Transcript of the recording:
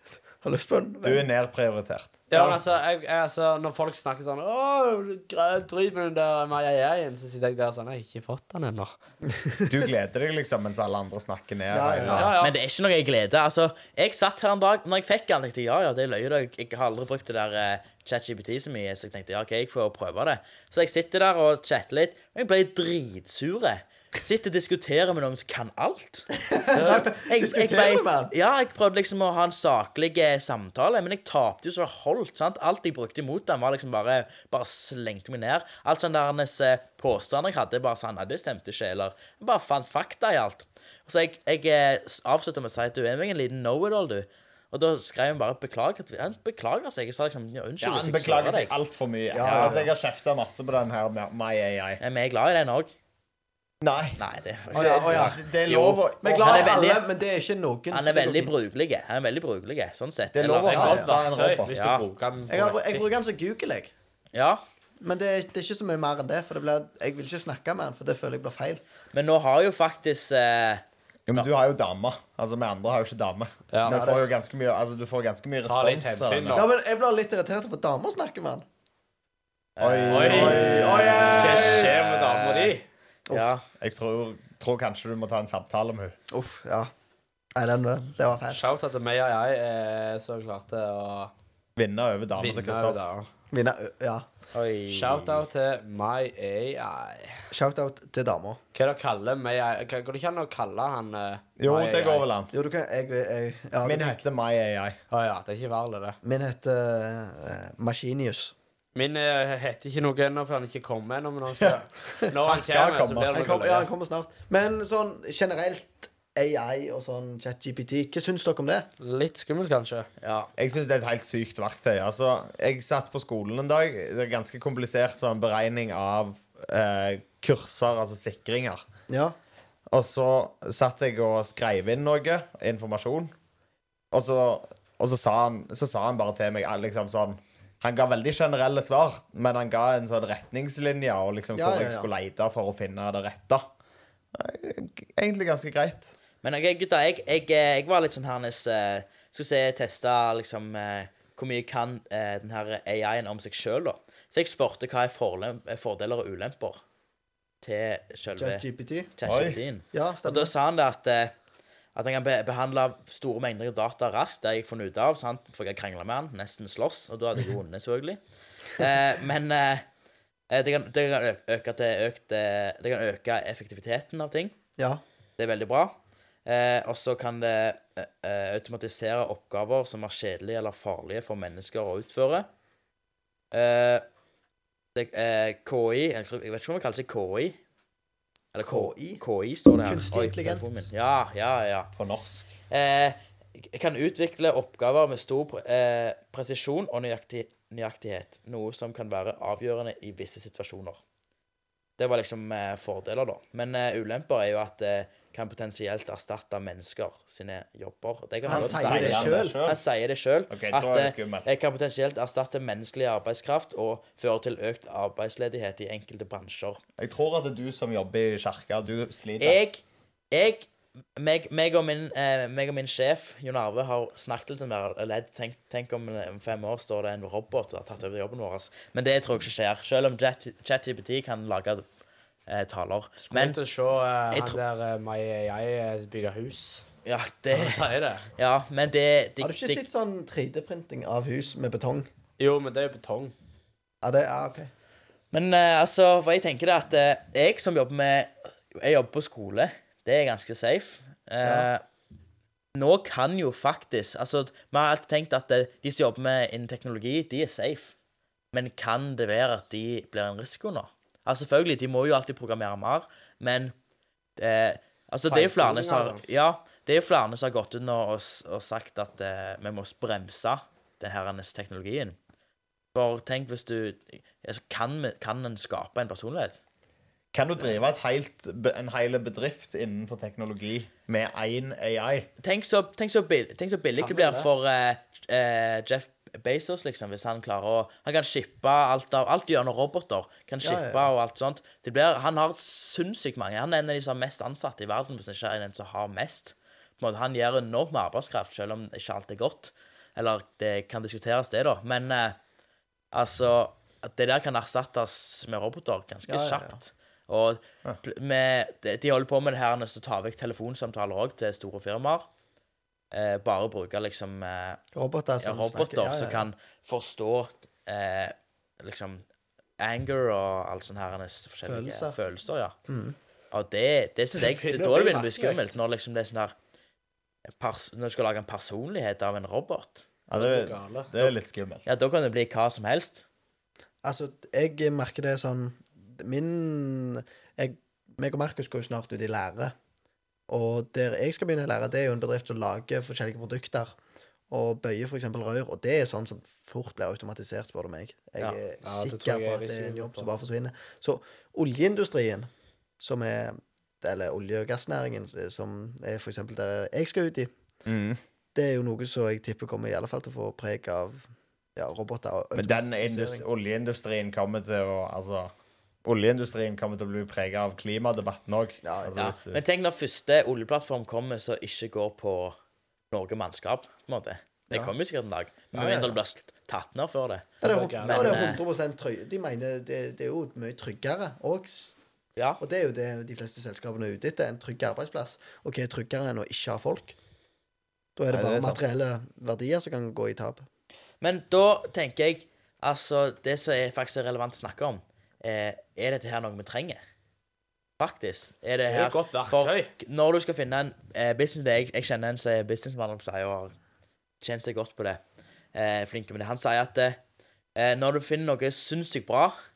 Har lyst på en? Du er nedprioritert. Ja, men altså, jeg, jeg, altså, når folk snakker sånn Åh, gre- drit med den der Maja-Jeien, så sitter jeg der sånn Jeg har ikke fått den ennå. Du gleder deg liksom mens alle andre snakker ned. Ja, ja. Ja, ja. Men det er ikke noe jeg gleder. Altså, jeg satt her en dag når jeg fikk den, tenkte jeg, ja, ja, det løy det. Jeg har aldri brukt det der eh, ChatGPT så mye, så jeg tenkte ja, OK, jeg får prøve det. Så jeg sitter der og chatter litt, og jeg ble dritsure. Sitter og diskuterer med noen som kan alt. Sant? Jeg, jeg, Diskuterer med han? ja, jeg prøvde liksom å ha en saklig eh, samtale, men jeg tapte jo så det holdt. sant? Alt jeg brukte imot den, var liksom bare, bare slengte meg ned. Alt sånn der hennes eh, påstander jeg hadde, bare sånn, nei, det stemte ikke, eller jeg bare fant fakta i alt. Så jeg, jeg eh, s- avslutta med å si at du er meg en liten know-it-all, du. Og da skrev hun bare beklager. at- Han beklager seg. Jeg sa liksom ja, unnskyld Ja, hvis han jeg sårer beklager seg deg. altfor mye. Sånn Ja, ja, ja. Altså, jeg har kjefta masse på den her med My AI. Men vi er glad i den òg. Nei. Nei, det er Å faktisk ja, å ja. Det er lov å Vi er å glad han i er veldig- alle, men det er ikke noen Han som er det går veldig fint. brukelig. Han er veldig brukelig, sånn sett. Det er lov å Eller- ha Godt en verktøy robot. hvis Ja. du bruker den. på Jeg, har, jeg riktig. bruker den som Google, jeg. Ja. Men det, er- det er ikke så mye mer enn det. For det blir, jeg vil ikke snakke med den, for det føler jeg blir feil. Men nå har jo faktisk eh, Jo, men du har jo dame. Altså, vi andre har jo ikke dame. Ja. Du får jo ganske mye, altså, du får ganske mye Ta litt respons fra hensyn, henne. da. Ja, men Jeg blir litt irritert over at damer snakker med den. Oi, Oi. Oi, Hva oi. skjer med dama di? Ja. Jeg tror, tror kanskje du må ta en samtale med henne. Uff, ja. Nei, den, det var feil. Shout out til Maja-Jeg, eh, som klarte å Vinne over dama til vinne Kristoffer. der. Mine, ø- ja. Oi. Shout out til Maja-Jeg. Shout-out til damer. Hva er det å kalle Maja-Jeg? Går det ikke an å kalle han eh, Jo, Mai det AI? går vel an. Jo, du kan Jeg, jeg ja, du Min kan- heter My AI. Å ja, det er ikke verre, det. Min heter eh, Maskinius. Min eh, heter ikke noe ennå, for han er ikke kommet ennå. Men han skal Når han skal kommer, så komme. blir Han det kom, noe ja, han gøy. kommer snart. Men sånn generelt AI og sånn ChatGPT, hva syns dere om det? Litt skummelt, kanskje. Ja. Jeg syns det er et helt sykt verktøy. Altså, jeg satt på skolen en dag. Det er ganske komplisert sånn beregning av eh, kurser, altså sikringer. Ja. Og så satt jeg og skrev inn noe informasjon. Og så, og så, sa, han, så sa han bare til meg eh, liksom sånn Han ga veldig generelle svar, men han ga en sånn retningslinje og liksom Ja, hvor ja, jeg ja. skulle lete for å finne det rette. Eh, Egentlig ganske greit. Men ok, gutta, jeg, jeg, eh, jeg var litt sånn hernes eh, Skulle se, teste liksom eh, hvor mye kan eh, den her AI-en om seg sjøl, da. Så jeg spurte hva er forlem, eh, fordeler og ulemper til sjølve ChatGPT? ChatGPT-en. Ja, Og da stemmer. sa han det at eh, at han kan be behandle store mengder data raskt. Det har jeg funnet ut av. Sant? For jeg krangla med han, nesten slåss, og da hadde jeg jo vunnet, selvfølgelig. Eh, men eh, eh, det kan, det kan ø- øke til økt eh, Det kan øke effektiviteten av ting. Ja. Det er veldig bra. Eh, og så kan det eh, eh, automatisere oppgaver som er kjedelige eller farlige for mennesker å utføre. Eh, det, eh, KI Jeg tror- jeg vet ikke om det kalles KI. Eller KI? KI, KI står det her. Kunstig Oi, intelligens. telefonen min. Ja, ja, ja. På norsk. Eh, kan utvikle oppgaver med stor pre eh, presisjon og nøyaktig, nøyaktighet, noe som kan være avgjørende i visse situasjoner. Det var liksom eh, fordeler, da. Men eh, ulemper er jo at det kan potensielt erstatte mennesker sine jobber. Det kan man Han godt sier si. det han selv. selv? Han sier det sjøl. Ok, da at er det eh, skummelt. jeg kan potensielt erstatte menneskelig arbeidskraft og føre til økt arbeidsledighet i enkelte bransjer. Jeg tror at det er du som jobber i kirka, du sliter. Jeg, jeg meg, meg, og min, eh, meg og min sjef, Jon Arve, har snakket litt om det. Eller tenk, tenk om eh, om fem år står det en robot og har tatt over jobben vår. ass. Men det tror jeg ikke skjer. Selv om Chat- ChatGPT kan lage eh, taler. Men Men til å se eh, jeg han tror- der eh, Mai jeg bygge hus. ja, det, Han sier det. ja, men det, det, Har du ikke det sett sånn 3D-printing av hus med betong? Jo, men det er jo betong. Ja, det er ah, OK. Men eh, altså, for jeg tenker det at eh, jeg som jobber med Jeg jobber på skole. Det er ganske safe. Eh, Nå kan jo faktisk Altså, vi har alltid tenkt at eh, de som jobber med innen teknologi, de er safe. Men kan det være at de blir en risiko nå? Altså, selvfølgelig, de må jo alltid programmere mer, men eh, Altså, det er jo flere som har Feilkoder, Ja, det er jo flere som har gått ut nå og, s- og sagt at eh, vi må bremse den her teknologien. For tenk hvis du altså, kan, vi- kan en skape en personlighet? Kan du drive et helt, be- en hel bedrift innenfor teknologi med én AI? Tenk så, tenk så, bill- tenk så billig Kan det vi blir det? for eh, eh, Jeff Bezos, liksom, hvis han klarer å Han kan shippe alt av Alt gjennom roboter. Kan Ja, ja, shippe ja. og alt sånt. Det blir, han har sinnssykt mange. Han er en av de som har mest ansatte i verden, hvis han ikke er den som har mest. På en måte, han gjør enormt med arbeidskraft, selv om ikke alt er godt. Eller det kan diskuteres, det, da. Men eh, Altså, at det der kan erstattes med roboter ganske Ja, ja, ja. kjapt. Og pl- med, de, de holder på med det her når de tar vekk telefonsamtaler òg til store firmaer. Eh, bare bruke liksom eh, Roboter ja, som roboter snakker. Ja, ja, som ja. kan forstå eh, liksom anger og alt sånne her forskjellige Følelser. Mm. følelser. ja. Og det, det synes jeg det, er Da det begynner å bli skummelt, når liksom det er sånn her pers, Når du skal lage en personlighet av en robot. Ja, det, det er litt skummelt. Ja, da kan det bli hva som helst. Altså, jeg merker det sånn Min jeg, meg og Markus går jo snart ut i lære. Og der jeg skal begynne i lære, det er jo en bedrift som lager forskjellige produkter. Og bøyer f.eks. rør. Og det er sånn som fort blir automatisert, spør du meg. Jeg Ja. er Ja, det tror sikker jeg på er at det er en visjon jobb på. som bare forsvinner. Så oljeindustrien, som er Eller olje- og gassnæringen, eh, som er f.eks. der jeg skal ut i, Mm. det er jo noe som jeg tipper kommer i alle fall til å få preg av ja, roboter og Men den automatisering. indus- oljeindustrien kommer til å Altså, oljeindustrien kommer til å bli prega av klimadebatten òg. Ja, altså, Ja, hvis du- men tenk når første oljeplattform kommer som ikke går på noe mannskap. på en måte. Det Ja. kommer jo sikkert en dag. Med Ja, ja, mindre ja. det blir st- tatt ned før det. Ja, det er, Det er hund- gærent. ja, det er Men, 100 trygg. De mener det, det er jo mye tryggere òg. Ja, Og det er jo det de fleste selskapene er ute etter. En trygg arbeidsplass. Og hva er tryggere enn å ikke ha folk? Da er det Nei, det bare er sant. materielle verdier som kan gå i tap. Men da tenker jeg Altså, det som er faktisk er relevant å snakke om, eh, er dette her noe vi trenger? Faktisk. Er det Det er her et godt For verktøy. når du skal finne en eh, business jeg, jeg kjenner en som er businessmann og sier, og har tjent seg godt på det. Eh, flinke med det. Han sier at eh, eh, når du finner noe sinnssykt bra,